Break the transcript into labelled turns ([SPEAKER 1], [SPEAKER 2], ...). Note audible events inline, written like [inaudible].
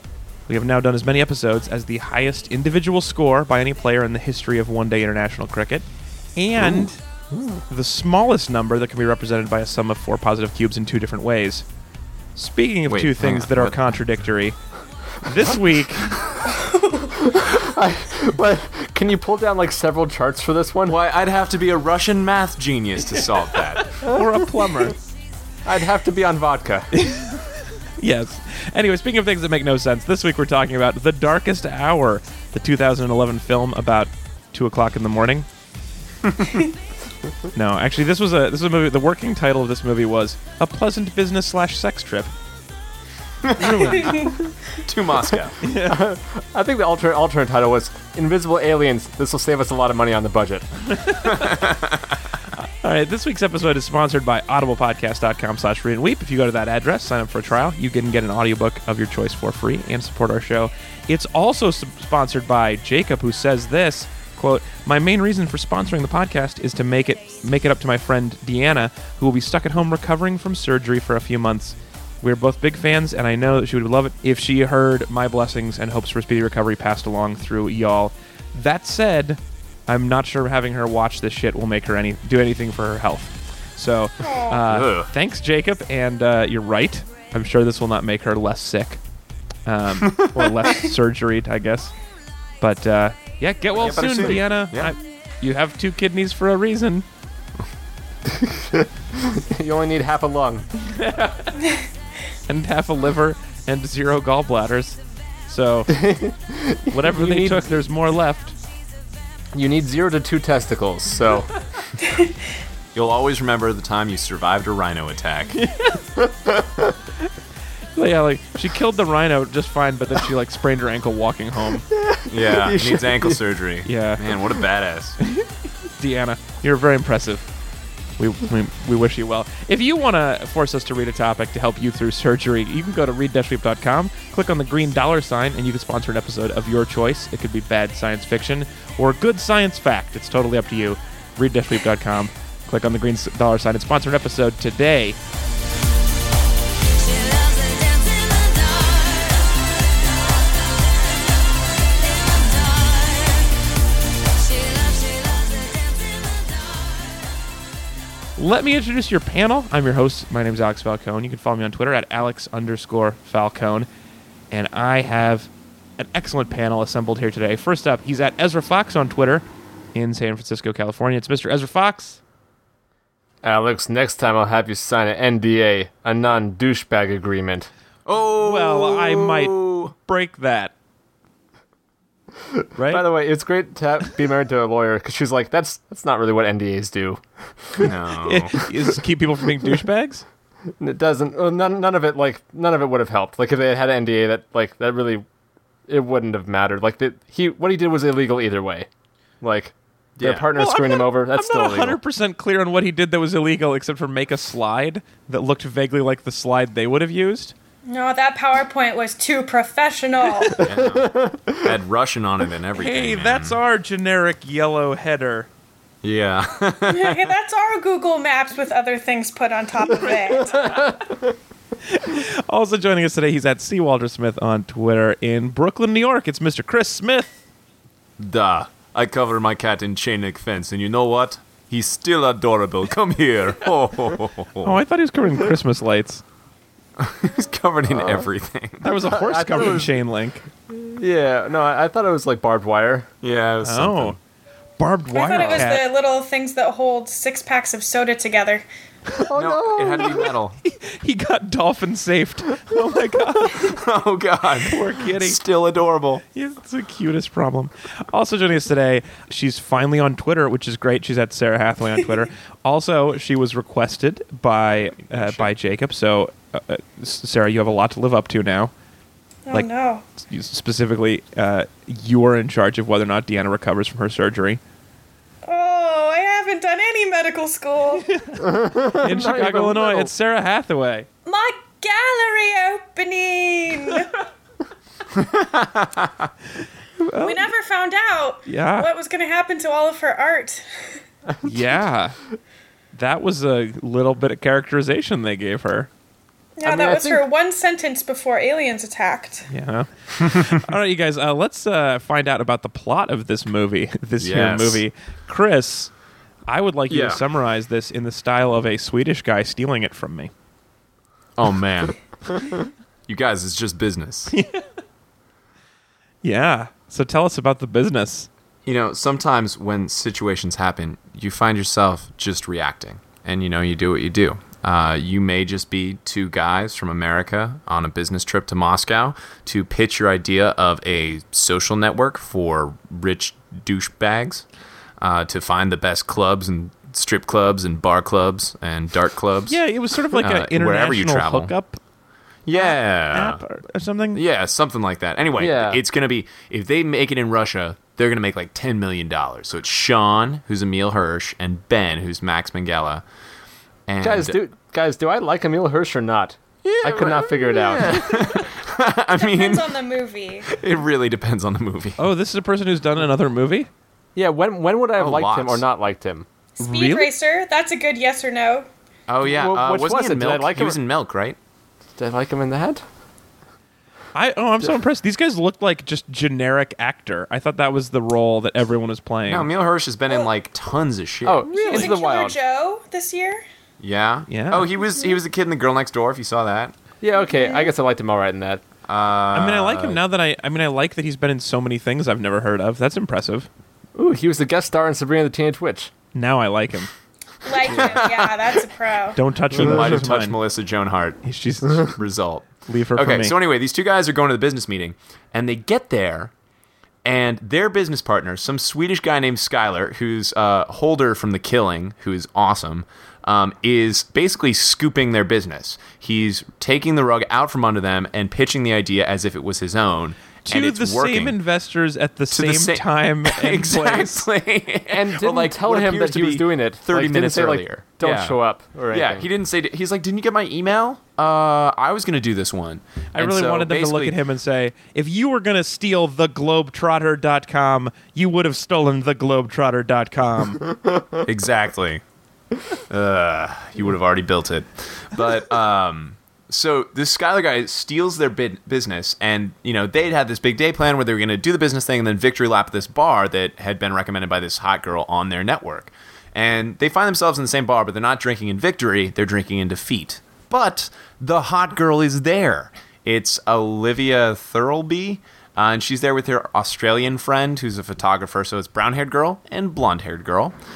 [SPEAKER 1] We have now done as many episodes as the highest individual score by any player in the history of one day international cricket, and the smallest number that can be represented by a sum of four positive cubes in two different ways. Speaking of
[SPEAKER 2] Wait,
[SPEAKER 1] two
[SPEAKER 2] hang
[SPEAKER 1] things
[SPEAKER 2] on,
[SPEAKER 1] that are
[SPEAKER 2] what-
[SPEAKER 1] contradictory, this
[SPEAKER 2] [laughs]
[SPEAKER 1] week.
[SPEAKER 3] But can you pull down like several charts for this one?
[SPEAKER 2] Why, I'd have to be a Russian math genius to solve that.
[SPEAKER 1] or a plumber.
[SPEAKER 3] [laughs] I'd have to be on vodka.
[SPEAKER 1] yes. Anyway, speaking of things that make no sense, this week we're talking about The Darkest Hour, the 2011 film about two o'clock in the morning. no, actually, this was a this was a movie. The working title of this movie was A Pleasant Business Slash Sex Trip.
[SPEAKER 2] [laughs] to Moscow.
[SPEAKER 3] [laughs] I think the alternate alternate title was Invisible Aliens. This will save us a lot of money on the budget. [laughs]
[SPEAKER 1] All right, this week's episode is sponsored by audiblepodcast.com slash read and weep. If you go to that address, sign up for a trial, you can get an audiobook of your choice for free and support our show. It's also s- sponsored by Jacob, who says this, quote, My main reason for sponsoring the podcast is to make it make it up to my friend Deanna, who will be stuck at home recovering from surgery for a few months. We're both big fans, and I know that she would love it if she heard my blessings and hopes for speedy recovery passed along through y'all. That said, I'm not sure having her watch this shit will make her any do anything for her health. So, uh,
[SPEAKER 2] Ugh.
[SPEAKER 1] thanks, Jacob, and uh, you're right. I'm sure this will not make her less sick um, or less
[SPEAKER 2] [laughs]
[SPEAKER 1] surgeried, I guess. But uh, yeah, get well
[SPEAKER 2] Get better
[SPEAKER 1] soon,
[SPEAKER 2] soon.
[SPEAKER 1] Deanna.
[SPEAKER 2] Yeah.
[SPEAKER 1] I- you have two kidneys for a reason.
[SPEAKER 3] You only need half a lung.
[SPEAKER 1] and half a liver and zero gallbladders.
[SPEAKER 2] [laughs]
[SPEAKER 1] So whatever
[SPEAKER 3] You
[SPEAKER 1] they
[SPEAKER 3] need-
[SPEAKER 1] took, there's more left.
[SPEAKER 3] You need zero to two testicles.
[SPEAKER 2] [laughs]
[SPEAKER 3] So
[SPEAKER 2] You'll always remember the time you survived a rhino attack.
[SPEAKER 1] [laughs] Yeah, like she killed the rhino just fine, but then she like sprained her ankle walking home.
[SPEAKER 2] Yeah,
[SPEAKER 3] You should-
[SPEAKER 2] needs ankle surgery.
[SPEAKER 1] Yeah.
[SPEAKER 2] Man, what
[SPEAKER 1] [laughs]
[SPEAKER 2] a badass.
[SPEAKER 1] Deanna, you're very impressive. We, we, we wish you well. If you want to force us to read a topic to help you through surgery, you can go to read-weep.com, click on the green dollar sign, and you can sponsor an episode of your choice. It could be bad science fiction or good science fact. It's totally up to you. Read-weep.com, click on the green s- dollar sign, and sponsor an episode today.
[SPEAKER 4] She loves to dance in the dark, in the dark. She loves, she loves to dance in the dark.
[SPEAKER 1] Let me introduce your panel. I'm your host. My name is Alex Falcone. You can follow me on Twitter at alex underscore falcone. And I have an excellent panel assembled here today. First up, he's at Ezra Fox on Twitter in San Francisco, California. It's Mr. Ezra Fox.
[SPEAKER 3] Alex, next time I'll have you sign an NDA, a non-douchebag agreement.
[SPEAKER 2] Oh.
[SPEAKER 1] Well, I might- Break
[SPEAKER 3] [laughs]
[SPEAKER 1] that. Right?
[SPEAKER 3] By the way, it's great to ha be married to a lawyer because she's like, that's that's not really what NDAs do.
[SPEAKER 2] No.
[SPEAKER 1] [laughs] is keep people from being douchebags?
[SPEAKER 3] And it doesn't. uh, None, none of it like none of it would have helped. Like if they had had an NDA, that like that really, it wouldn't have mattered. Like that he what he did was illegal either way. Like their
[SPEAKER 2] Yeah.
[SPEAKER 3] partner
[SPEAKER 1] Well, I'm
[SPEAKER 3] screwing him
[SPEAKER 1] not-
[SPEAKER 3] over. [laughs] That's
[SPEAKER 1] I'm
[SPEAKER 3] still
[SPEAKER 1] not
[SPEAKER 3] illegal.
[SPEAKER 1] 100% clear on what he did that was illegal except for make a slide that looked vaguely like the slide they would have used.
[SPEAKER 5] No, that PowerPoint was too professional.
[SPEAKER 2] Had Russian on it and everything.
[SPEAKER 1] Hey,
[SPEAKER 2] man.
[SPEAKER 1] that's our generic yellow header.
[SPEAKER 2] Yeah. [laughs]
[SPEAKER 5] Okay, That's our Google Maps with other things put on top of it.
[SPEAKER 1] Also joining us today, he's at C. Walter Smith on Twitter in Brooklyn, New York. It's Mr. Chris Smith.
[SPEAKER 2] Duh. I cover my cat in chain link fence, and you know what? He's still adorable. Come here. [laughs] Oh, ho, ho, ho, ho.
[SPEAKER 1] Oh, I thought he was
[SPEAKER 3] [laughs]
[SPEAKER 1] covering Christmas lights.
[SPEAKER 2] he's covered
[SPEAKER 1] Uh-huh.
[SPEAKER 2] in everything.
[SPEAKER 1] That was a horse
[SPEAKER 3] I thought it
[SPEAKER 1] covered in
[SPEAKER 3] was-
[SPEAKER 1] chain
[SPEAKER 3] [laughs]
[SPEAKER 1] link.
[SPEAKER 3] Yeah, no, I, I thought it was like barbed wire.
[SPEAKER 2] Yeah. It was
[SPEAKER 1] Oh,
[SPEAKER 2] something.
[SPEAKER 1] barbed
[SPEAKER 5] I
[SPEAKER 1] wire
[SPEAKER 5] thought it was
[SPEAKER 1] cat.
[SPEAKER 5] the little things that hold six packs of soda together.
[SPEAKER 1] Oh,
[SPEAKER 2] No, it had to be
[SPEAKER 1] [laughs]
[SPEAKER 2] metal. [laughs]
[SPEAKER 1] He got dolphin safed. [laughs] Oh my god,
[SPEAKER 2] oh God.
[SPEAKER 1] poor kitty.
[SPEAKER 2] Still adorable.
[SPEAKER 1] It's the cutest problem. Also joining us today, she's finally on Twitter, which is great. She's at Sarah Hathaway on
[SPEAKER 5] [laughs]
[SPEAKER 1] Twitter. also, she was requested by uh, by Jacob. So, uh, uh, S- Sarah, you have a lot to live up to now.
[SPEAKER 5] Oh
[SPEAKER 1] Like-
[SPEAKER 5] no.
[SPEAKER 1] you- specifically uh, you're in charge of whether or not Deanna recovers from her surgery.
[SPEAKER 3] [laughs]
[SPEAKER 5] Oh, I haven't done any medical school.
[SPEAKER 1] In Chicago,
[SPEAKER 3] even
[SPEAKER 1] Illinois,
[SPEAKER 3] little.
[SPEAKER 1] it's Sarah Hathaway.
[SPEAKER 5] My gallery opening.
[SPEAKER 1] [laughs]
[SPEAKER 5] We never found out
[SPEAKER 1] Yeah.
[SPEAKER 5] what was going to happen to all of her art.
[SPEAKER 1] yeah. That was a little bit of characterization they gave her.
[SPEAKER 5] Yeah,
[SPEAKER 3] I mean,
[SPEAKER 5] that
[SPEAKER 3] I
[SPEAKER 5] was her
[SPEAKER 3] think-
[SPEAKER 5] one sentence before aliens attacked.
[SPEAKER 1] [laughs] Yeah. All right, you guys, uh, let's uh, find out about the plot of this movie, [laughs] this here
[SPEAKER 2] Yes.
[SPEAKER 1] movie. Chris, I would like you
[SPEAKER 2] Yeah.
[SPEAKER 1] to summarize this in the style of a Swedish guy stealing it from me. [laughs]
[SPEAKER 2] Oh man. you guys, it's just business.
[SPEAKER 1] Yeah. So tell us about the business.
[SPEAKER 2] you know, sometimes when situations happen, you find yourself just reacting, and you know, you do what you do. Uh, you may just be two guys from America on a business trip to Moscow to pitch your idea of a social network for rich douchebags uh, to find the best clubs and strip clubs and bar clubs and dart clubs.
[SPEAKER 1] Yeah, it was sort of like
[SPEAKER 2] Uh,
[SPEAKER 1] an
[SPEAKER 2] wherever you
[SPEAKER 1] international
[SPEAKER 2] travel.
[SPEAKER 1] hookup
[SPEAKER 2] yeah,
[SPEAKER 1] app or, or something.
[SPEAKER 2] yeah, something like that. Anyway,
[SPEAKER 3] Yeah.
[SPEAKER 2] it's gonna be if they make it in Russia, they're gonna make like ten million dollars. So it's Sean, who's Emil Hirsch, and Ben, who's Max Mangala. And
[SPEAKER 3] Guys, do guys, do I like Emil Hirsch or not? I could not figure it out.
[SPEAKER 2] I mean,
[SPEAKER 5] Depends on the movie.
[SPEAKER 2] [laughs] it really depends on the movie.
[SPEAKER 3] Uh,
[SPEAKER 1] Oh, this is a person who's done another movie?
[SPEAKER 3] Yeah, when when would I have
[SPEAKER 2] Oh,
[SPEAKER 3] liked him or
[SPEAKER 2] lots.
[SPEAKER 3] not liked him?
[SPEAKER 5] Speed
[SPEAKER 1] Really?
[SPEAKER 5] Racer, that's a good yes or no.
[SPEAKER 2] Oh yeah,
[SPEAKER 3] Well,
[SPEAKER 2] uh,
[SPEAKER 3] which
[SPEAKER 2] wasn't
[SPEAKER 3] was
[SPEAKER 2] he in
[SPEAKER 3] it? Did I
[SPEAKER 2] Milk?
[SPEAKER 3] like
[SPEAKER 2] he
[SPEAKER 3] him?
[SPEAKER 2] was in Milk, right?
[SPEAKER 3] Did I like him in that?
[SPEAKER 1] I oh, I'm so impressed. These guys looked like just generic actor. I thought that was the role that everyone was playing.
[SPEAKER 2] No, Emil Hirsch has been in
[SPEAKER 5] Well-
[SPEAKER 2] like tons of shit.
[SPEAKER 3] Oh,
[SPEAKER 5] He was
[SPEAKER 3] Into
[SPEAKER 5] in
[SPEAKER 3] the
[SPEAKER 5] Killer
[SPEAKER 3] Wild.
[SPEAKER 5] Joe this year.
[SPEAKER 2] yeah,
[SPEAKER 1] Yeah.
[SPEAKER 2] Oh, he was he was the kid in the girl next door. If you saw that,
[SPEAKER 3] Yeah, okay. I guess I liked him all right in that.
[SPEAKER 2] uh,
[SPEAKER 1] I mean, I like him now that I. I mean, I like that he's been in so many things I've never heard of. That's impressive.
[SPEAKER 3] Ooh, he was the guest star in Sabrina the Teenage Witch.
[SPEAKER 1] Now I like him.
[SPEAKER 5] Like him. Yeah, that's a pro.
[SPEAKER 1] Don't touch
[SPEAKER 2] He
[SPEAKER 1] him.
[SPEAKER 2] might have
[SPEAKER 1] She's
[SPEAKER 2] touched
[SPEAKER 1] mine.
[SPEAKER 2] Melissa
[SPEAKER 1] [laughs]
[SPEAKER 2] Joan Hart. [laughs]
[SPEAKER 1] She's
[SPEAKER 2] Result.
[SPEAKER 1] leave her for
[SPEAKER 2] Okay,
[SPEAKER 1] me.
[SPEAKER 2] so anyway, these two guys are going to the business meeting, and they get there, and their business partner, some Swedish guy named Skyler, who's uh, Holder from The Killing, who is awesome, um, is basically scooping their business. He's taking the rug out from under them and pitching the idea as if it was his own. and
[SPEAKER 1] to
[SPEAKER 2] it's
[SPEAKER 1] the
[SPEAKER 2] working.
[SPEAKER 1] same
[SPEAKER 2] [laughs]
[SPEAKER 1] investors at the
[SPEAKER 2] To
[SPEAKER 1] same
[SPEAKER 2] the sa- [laughs]
[SPEAKER 1] time and place.
[SPEAKER 2] exactly.
[SPEAKER 3] [laughs] And
[SPEAKER 2] Or,
[SPEAKER 3] didn't tell
[SPEAKER 2] what
[SPEAKER 3] him
[SPEAKER 2] appears
[SPEAKER 3] that
[SPEAKER 2] to
[SPEAKER 3] he was
[SPEAKER 2] be
[SPEAKER 3] doing it.
[SPEAKER 2] 30
[SPEAKER 3] Like, didn't
[SPEAKER 2] minutes
[SPEAKER 3] say, like,
[SPEAKER 2] earlier.
[SPEAKER 3] Don't
[SPEAKER 2] Yeah.
[SPEAKER 3] show up or anything.
[SPEAKER 2] Yeah, he didn't say. He's like, didn't you get my email? Uh, I was gonna do this one.
[SPEAKER 1] I really wanted them to look at him and say, if you were going to steal theglobetrotter.com, you would have stolen theglobetrotter.com.
[SPEAKER 2] exactly. uh, you would have already built it, but um, so this Skylar guy steals their bid- business, and you know they'd had this big day plan where they were going to do the business thing and then victory lap this bar that had been recommended by this hot girl on their network, and they find themselves in the same bar, but they're not drinking in victory; they're drinking in defeat. But the hot girl is there. It's Olivia Thirlby. Uh, and she's there with her Australian friend, who's a photographer. So it's brown-haired girl and blonde-haired girl,